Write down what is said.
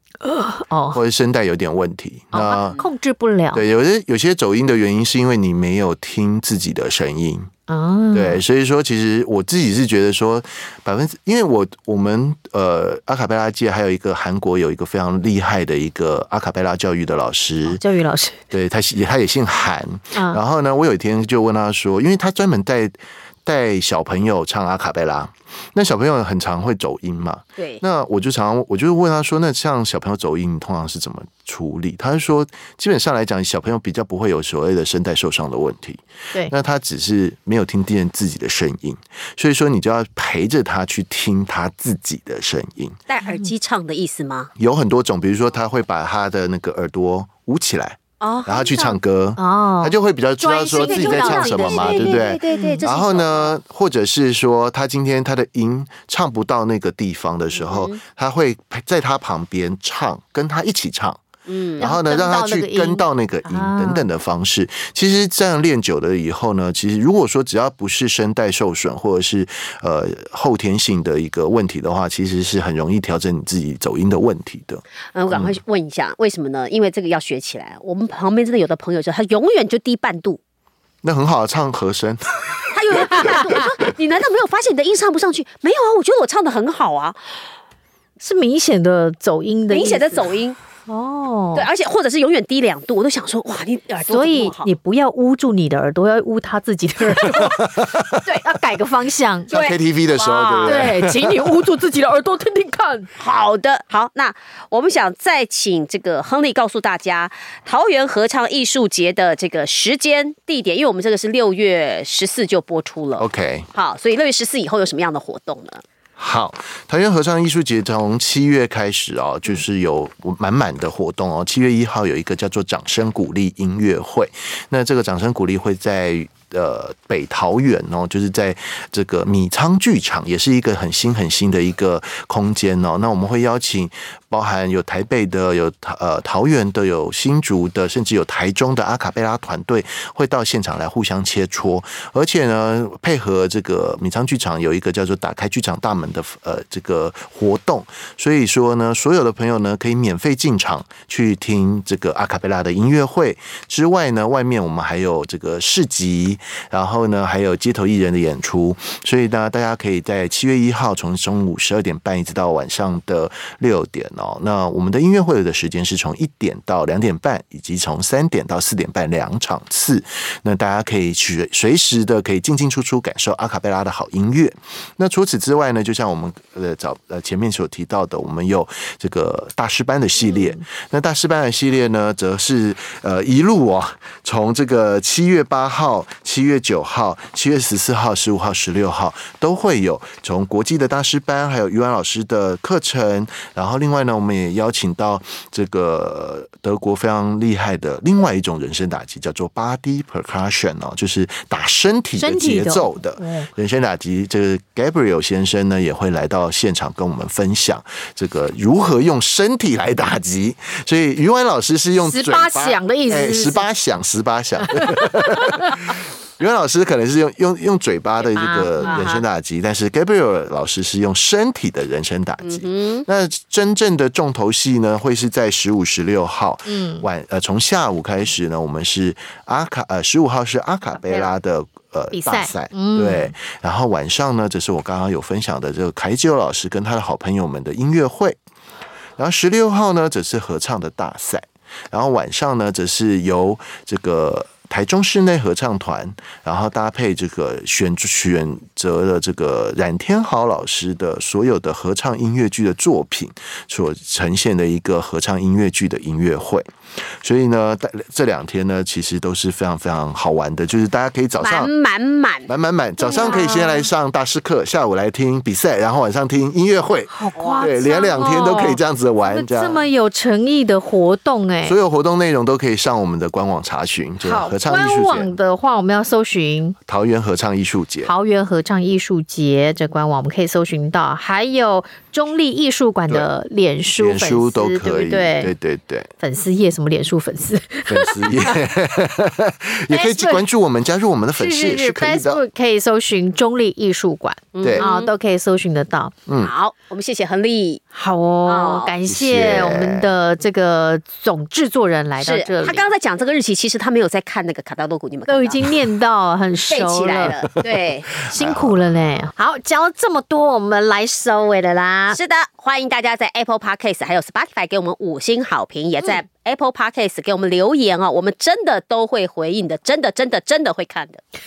哦或者声带有点问题。那、哦控制不了对，有些有些走音的原因是因为你没有听自己的声音。啊，对，所以说其实我自己是觉得说百分之，因为我我们呃阿卡贝拉界还有一个韩国有一个非常厉害的一个阿卡贝拉教育的老师，教育老师对他姓他也姓韩。啊然后呢，我有一天就问他说，因为他专门带带小朋友唱阿卡贝拉，那小朋友很常会走音嘛，对，那我就常我就问他说，那像小朋友走音，你通常是怎么处理？他就说，基本上来讲，小朋友比较不会有所谓的声带受伤的问题。对那他只是没有听见自己的声音，所以说你就要陪着他去听他自己的声音。戴耳机唱的意思吗？有很多种，比如说他会把他的那个耳朵捂起来，哦，然后去唱歌，哦他，就会比较知道专心说地自己在听到唱自己什的么嘛，声对音不对？对对，这是一首然后？呢，或者是说他今天他的音唱不到那个地方的时候，他会在他旁边唱，跟他一起唱。嗯，然后呢，然让后他去跟跟到那个音啊等等的方式。其实这样练久了以后呢，其实如果说只要不是声带受损或者是呃后天性的一个问题的话，其实是很容易调整你自己走音的问题的。嗯，我赶快问一下，为什么呢？因为这个要学起来。我们旁边真的有的朋友就他永远就低半度，那很好，唱和声。他永远低半度。我说你难道没有发现你的音唱不上去？没有啊，我觉得我唱的很好啊，是明显的走音的意思，明显的走音。哦，对，而啊且或者是永远低两度，我都想说哇，你耳朵所以怎么那么好你不要捂住你的耳朵，要捂他自己的 耳朵，对，要改个方向。像 KTV 的时候，对不对？对，请你捂住自己的耳朵听听看。好的，好，那我们想再请这个亨利告诉大家，桃园合唱艺术节的这个时间、地点，因为我们这个是六月十四就播出了。 OK，好，所以六月十四以后有什么样的活动呢？好，桃园合唱艺术节从七月开始哦，就是有满满的活动哦。七月一号有一个叫做“掌声鼓励音乐会”，那这个掌声鼓励会在。呃，北桃园哦，就是在这个米仓剧场，也是一个很新很新的一个空间哦。那我们会邀请包含有台北的、有桃呃桃园的、有新竹的，甚至有台中的阿卡贝拉团队会到现场来互相切磋，而且呢，配合这个米仓剧场有一个叫做“打开剧场大门”的呃这个活动，所以说呢，所有的朋友呢可以免费进场去听这个阿卡贝拉的音乐会。之外呢，外面我们还有这个市集，然后呢还有街头艺人的演出，所以呢，大家可以在七月一号从中午十二点半一直到晚上的六点哦。那我们的音乐会的时间是从一点到两点半，以及从三点到四点半两场次。那大家可以去随时的可以进进出出感受阿卡贝拉的好音乐。那除此之外呢，就像我们呃早呃前面所提到的，我们有这个大师班的系列。嗯那大师班的系列呢，则是呃一路哦，从这个七月八号、七月九号、七月十四号、十五号、十六号都会有从国际的大师班，还有于安老师的课程。然后另外呢，我们也邀请到这个呃德国非常厉害的另外一种人声打击，叫做 body percussion 哦，就是打身体的身体节的奏的。哦人生打击，这个 Gabriel 先生呢也会来到现场跟我们分享这个如何用身体来打击。所以于婉老师是用18嘴巴哎响的意思是不是十八响，十八响。 于婉老师可能是用用用嘴巴的这个 嘴巴人生打击，但是 Gabriel 老师是用身体的人生打击。那真正的重头戏呢，会是在十五、十六号，嗯，晚呃，从下午开始呢，我们是阿卡呃，十五号是阿卡贝拉的呃比赛大赛，嗯对，然后晚上呢，这是我刚刚有分享的这个凯九老师跟他的好朋友们的音乐会，然后十六号呢，则是合唱的大赛，然后晚上呢，则是由这个。台中室内合唱团，然后搭配这个选选择了这个冉天豪老师的所有的合唱音乐剧的作品，所呈现的一个合唱音乐剧的音乐会。所以呢，大这两天呢，其实都是非常非常好玩的，就是大家可以早上满满满，满满满，早上可以先来上大师课，下午来听比赛，然后晚上听音乐会，好夸张、哦，哦对，连两天都可以这样子玩，这这样。么有诚意的活动哎、所有活动内容都可以上我们的官网查询，就是好，合唱艺官术节网，的话，我们要搜寻桃园合唱艺术节。桃园合唱艺术节这官网，我们可以搜寻到，还有中立艺术馆的脸书脸粉书丝，都对可以，不对？对对对，粉丝页什么脸书粉丝，粉丝页也可以去 Facebook 关注我们，加入我们的粉丝是也是是可以的。 ，Facebook 可以搜寻中立艺术馆对，啊，都可以搜寻得到。好，我们谢谢亨利，好哦好，感谢谢谢我们的这个总制作人来到是这里，他刚刚在讲这个日期，其实他没有在看那个卡达多古，你们看到都已经念到很背熟起来了， 了，对。辛苦了嘞。好，教这么多，我们来收尾了啦。是的，欢迎大家在 Apple Podcast 还有 Spotify 给我们五星好评，也嗯在 Apple Podcast 给我们留言哦，我们真的都会回应的，真的真的真的会看 的。